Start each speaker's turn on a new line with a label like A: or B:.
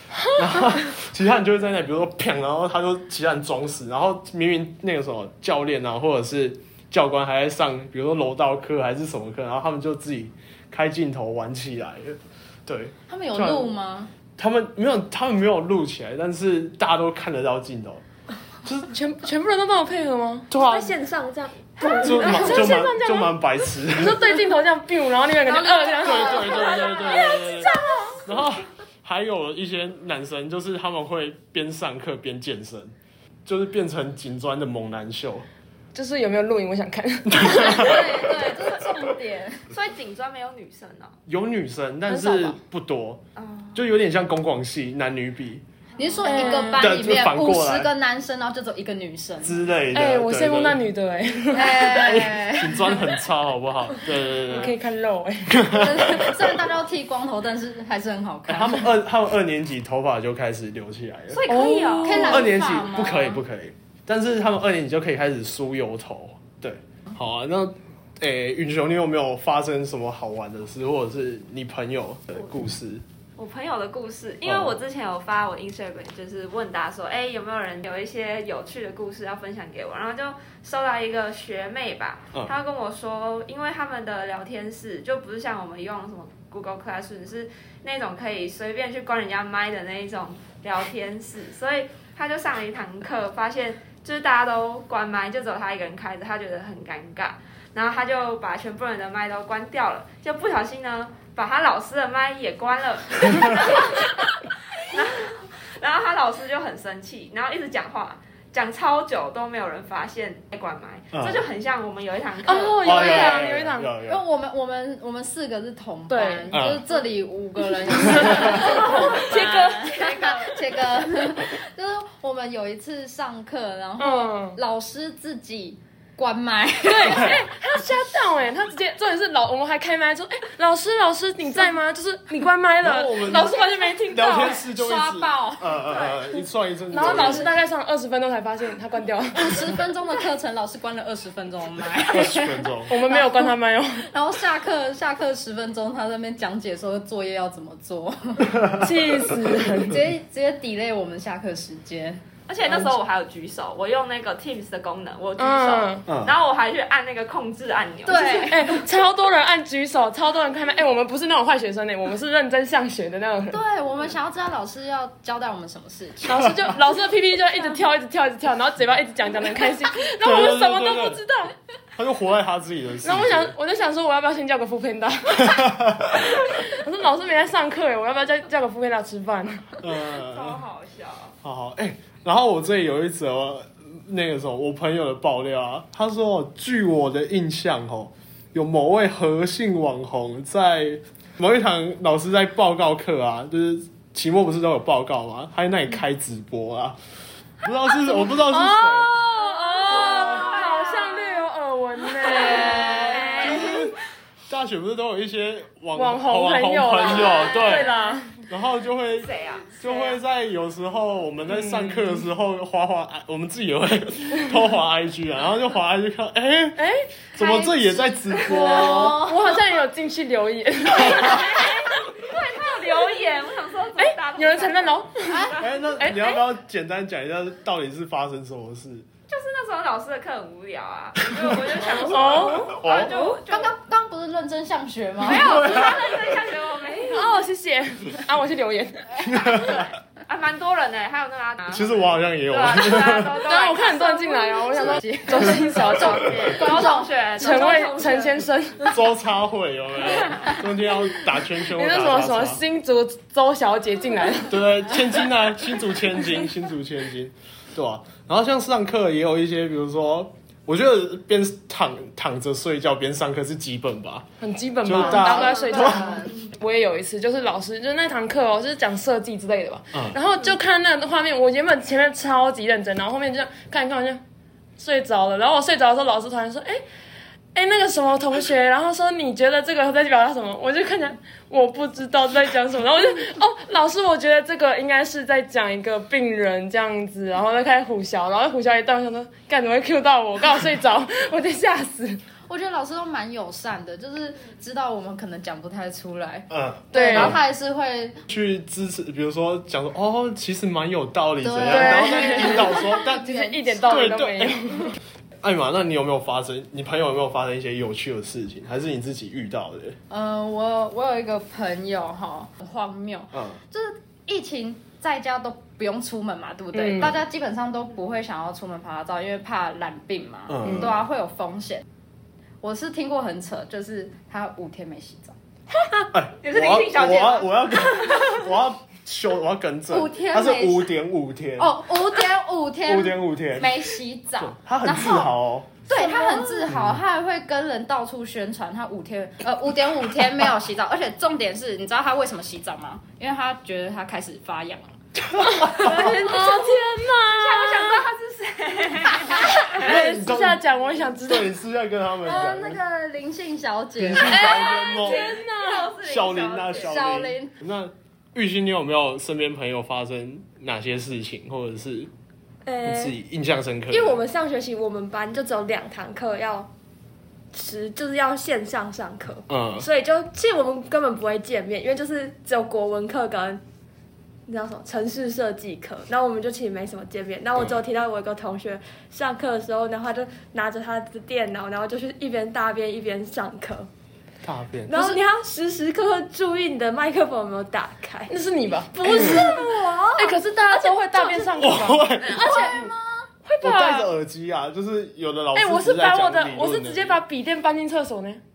A: 然后其他人就会在那，比如说砰，然后他就其他人装死，然后明明那个什么教练啊，或者是教官还在上，比如说柔道课还是什么课，然后他们就自己开镜头玩起来了。对
B: 他们有录吗？
A: 他们没有，他们没有录起来，但是大家都看得到镜头。
C: 全全部人都帮我配合吗？
A: 对啊，
D: 线上这样，
A: 就蛮
C: 在
A: 就
C: 线上
A: 蛮
C: 这样吗
A: 就蛮白痴的。
C: 你说对镜头这样 biu，然后另外一个人就呃这
A: 对对对对对
C: 样，哎
A: 对对
C: 哦
A: 然后还有一些男生，就是他们会边上课边健身，就是变成紧砖的猛男秀。
C: 就是有没有录影？我想看。
B: 对对，这是重点。
D: 所以警专没有女生哦。
A: 有女生，但
C: 很
A: 是
C: 少吧
A: 不多，
D: 啊，
A: 就有点像公广系男女比
B: 你是说一个班里
A: 对就
B: 面
A: 反过
B: 五
A: 来
B: 十个男生，然后就走一个女生？
A: 之类的。
C: 哎、我
A: 对
C: 羡慕那。
A: 对
C: 女的哎、
B: 哎，
A: 紧砖很超，好不好？对对对
C: 可
A: 对。
C: 以看肉哎、
B: 虽然大家都剃光头，但是还是很好
A: 哎
B: 看。
A: 他们二他们二年级头发就开始留起来了
D: 所，以可以
C: 哦
D: 哦。
B: 可以染
A: 二年级
B: 发吗
A: 不可以不可以，但是他们二年级就可以开始梳油头。对，好啊，那诶，允雄，你有没有发生什么好玩的事，或者是你朋友的故事？
D: 我朋友的故事，因为
A: 哦
D: 我之前有发我 Instagram，就是问答说，哎、有没有人有一些有趣的故事要分享给我？然后就收到一个学妹吧
A: 嗯，
D: 她跟我说，因为他们的聊天室就不是像我们用什么 Google Classroom，是那种可以随便去关人家麦的那一种聊天室，所以她就上了一堂课，发现就是大家都关麦，就只有她一个人开着，她觉得很尴尬。然后她就把全部人的麦都关掉了，就不小心呢，把她老师的麦也关了。 然后他老师就很生气，然后一直讲话，讲超久都没有人发现在关麦，
A: 嗯
D: 这就很像我们有一堂课，
C: 哦，有一
A: 哦
C: 档，有一档，
A: 有
B: 因为
A: 有
B: 我们我们我们四个是同
C: 对
B: 班，就
A: 嗯
B: 是这里五个人嗯 切割
D: 那个
B: 切割， 就是我们有一次上课，然后
C: 嗯，
B: 老师自己关 麦，
C: 他吓到哎、他直接重点是老，我们还开麦说，哎、老师老师你在 吗？就是你关麦
A: 然
C: 了
A: 后我们，
C: 老师完全没听到
A: 聊
C: 欸、
A: 天室就一
B: 刷
A: 直
B: 爆。
A: 呃呃呃一串一串。
C: 然后老师大概上了二十分钟才发现他关掉了，
B: 十分钟的课程，老师关了二十分钟的麦，
A: 二十分钟，
C: 我们没有关他 麦哦，
B: 然后下课下课十分钟，他在那边讲解说作业要怎么 做，
C: 气死人！
B: 直接直接 delay 我们下课时间。
D: 而且那时候我还有举手，我用那个 Teams 的功能，我举手，
C: 嗯
A: 嗯
D: 然后我还去按那个控制按钮，就是
B: 对，
C: 哎、超多人按举手，超多人开麦。哎、我们不是那种坏学生哎、我们是认真上学的那种人。
B: 对我们想要知道老师要交代我们什么事情。
C: 老师就老师的 PPT 就一直跳，一直跳，一直跳，然后嘴巴一直讲，讲的很开 心，然后我们什么都不知道。
A: 他就活在他自己的世界。嗯
C: 然后我想，我就想说，我要不要先叫个副片 到？我说老师没在上课哎，我要不要叫叫个副片到吃饭？
A: 嗯，
D: 超好笑。
A: 好好，哎、然后我这里有一则那个什么，我朋友的爆料啊，他说，据我的印象哦，有某位何姓网红在某一堂老师在报告课啊，就是期末不是都有报告吗？他在那里开直播啊，不知道是我不知道是谁。
D: 啊
C: 哦，好像略有耳闻呢。
A: 大学不是都有一些网
C: 网
A: 红
C: 红
A: 朋
C: 朋友啦
A: 友
C: 对
A: 对，
C: 啦，
A: 然后就会
D: 谁啊？
A: 就会在有时候我们在上课的时候滑滑，我们自己也会 偷滑 IG 啊，然后就滑 IG 看，哎、
C: 哎，
A: 怎么这也在直播？
C: 我好像也有进去留言，
D: 他有留言，我想说，哎
C: 有人承认喽。
A: 哎，那你要不要简单讲一下到底是发生什么事？
D: 就是那时候老师的课很无聊啊，我就 我就想说，
C: 哦，
D: 然后就就
B: 刚刚刚刚不是认真上学吗？
D: 没有，他认真想学我没有。
C: 哦，谢谢。啊，我去留言。
D: 啊，蛮多人呢，还有那个啊拿
A: 其实我好像也有
D: 对，啊，大家都都
C: 然
D: 来
C: 后我看很多人进来哦，我想说 周星
D: 高
C: 小众
D: 同 学高中学，
C: 陈
D: 同
C: 卫
D: 学
C: 陈先生，
A: 周插会有没有？中间要打圈圈，
C: 你
A: 我
C: 那
A: 打
C: 什么
A: 叉
C: 什么
A: 叉。
C: 新竹周小姐进来了，
A: 对，千金啊，新竹千金，新竹千金，对吧、然后像上课也有一些，比如说，我觉得边躺躺着睡觉边上课是基本吧。
C: 很基本
A: 就
C: 吧，
A: 大家
C: 大家都在睡
D: 哦
C: 觉。
B: 嗯
C: 我也有一次，就是老师就是那堂课哦，就是讲设计之类的吧。
A: 嗯
C: 然后就看那个画面，我原本前面超级认真，然后后面就这样看一看，我就睡着了。然后我睡着的时候，老师突然说：“哎、哎、那个什么同学，然后说你觉得这个在表达什么？”我就看起来我不知道在讲什么，然后我就哦，老师，我觉得这个应该是在讲一个病人这样子，然后再开始胡笑，然后胡笑一段，我想说干怎么会 Q 到我？我刚好睡着，我就吓死。
B: 我觉得老师都蛮友善的，就是知道我们可能讲不太出来，
A: 嗯，
C: 对
B: 然后他还是会
A: 去支持，比如说讲说哦，其实蛮有道理怎样，
B: 对
A: 然后再引导说，但
C: 其实一点道理都没
A: 对
C: 有。
A: 艾玛，那你有没有发生？你朋友有没有发生一些有趣的事情，还是你自己遇到的？
B: 嗯，我有我有一个朋友哈，很荒谬，
A: 嗯，
B: 就是疫情在家都不用出门嘛，对不对？
C: 嗯
B: 大家基本上都不会想要出门拍照，因为怕染病嘛，
A: 嗯
B: 对啊，会有风险。我是听过很扯，就是他五天没洗澡，
A: 哎，
D: 你是林静小姐
A: 我要
D: 吗
A: 我要我要 跟我要修，我要更正，
B: 五天
A: 他是
B: 没
A: 五点五天，
B: 哦，五点五天
A: 五点五天，
B: 没洗澡，
A: 他很
B: 然
A: 自
B: 后
A: 豪哦。
B: 对嗯他很自豪，他还会跟人到处宣传他五天呃五点五天没有洗澡，而且重点是，你知道他为什么洗澡吗？因为他觉得他开始发痒了。
C: 哦天哪！
D: 我想知道他是谁。
C: 哎，私下讲，我也想知道。
A: 对，你私下跟他们
B: 呃，
A: 讲。
B: 那个哎林姓小姐
A: 林，姓小姐
C: 天哪！
A: 梦，小林啊，
B: 小
A: 林
B: 林。
A: 那玉鑫，你有没有身边朋友发生哪些事情，或者是你自己印象深刻的？
E: 因为我们上学期我们班就只有两堂课要实，就是要线上上课，
A: 嗯，
E: 所以就其实我们根本不会见面，因为就是只有国文课跟你知道什么城市设计课，然后我们就其实没什么见面。然后我只有提到我有个同学上课的时候，然后他就拿着他的电脑，然后就是一边大便一边上课，
A: 大便。
E: 然后你要时时刻刻注意你的麦克风有没有打开。
C: 那是你吧？
E: 不是啊我，
C: 哎，可是大家都会大便上课
A: 我
C: 吧？
A: 会，
C: 会
A: 我戴着
C: 吧？
A: 耳机啊，就是有的老师
C: 哎，我
A: 只
C: 是把
A: 在讲
C: 我的
A: 理，论
C: 我是直接把笔电搬进厕所呢。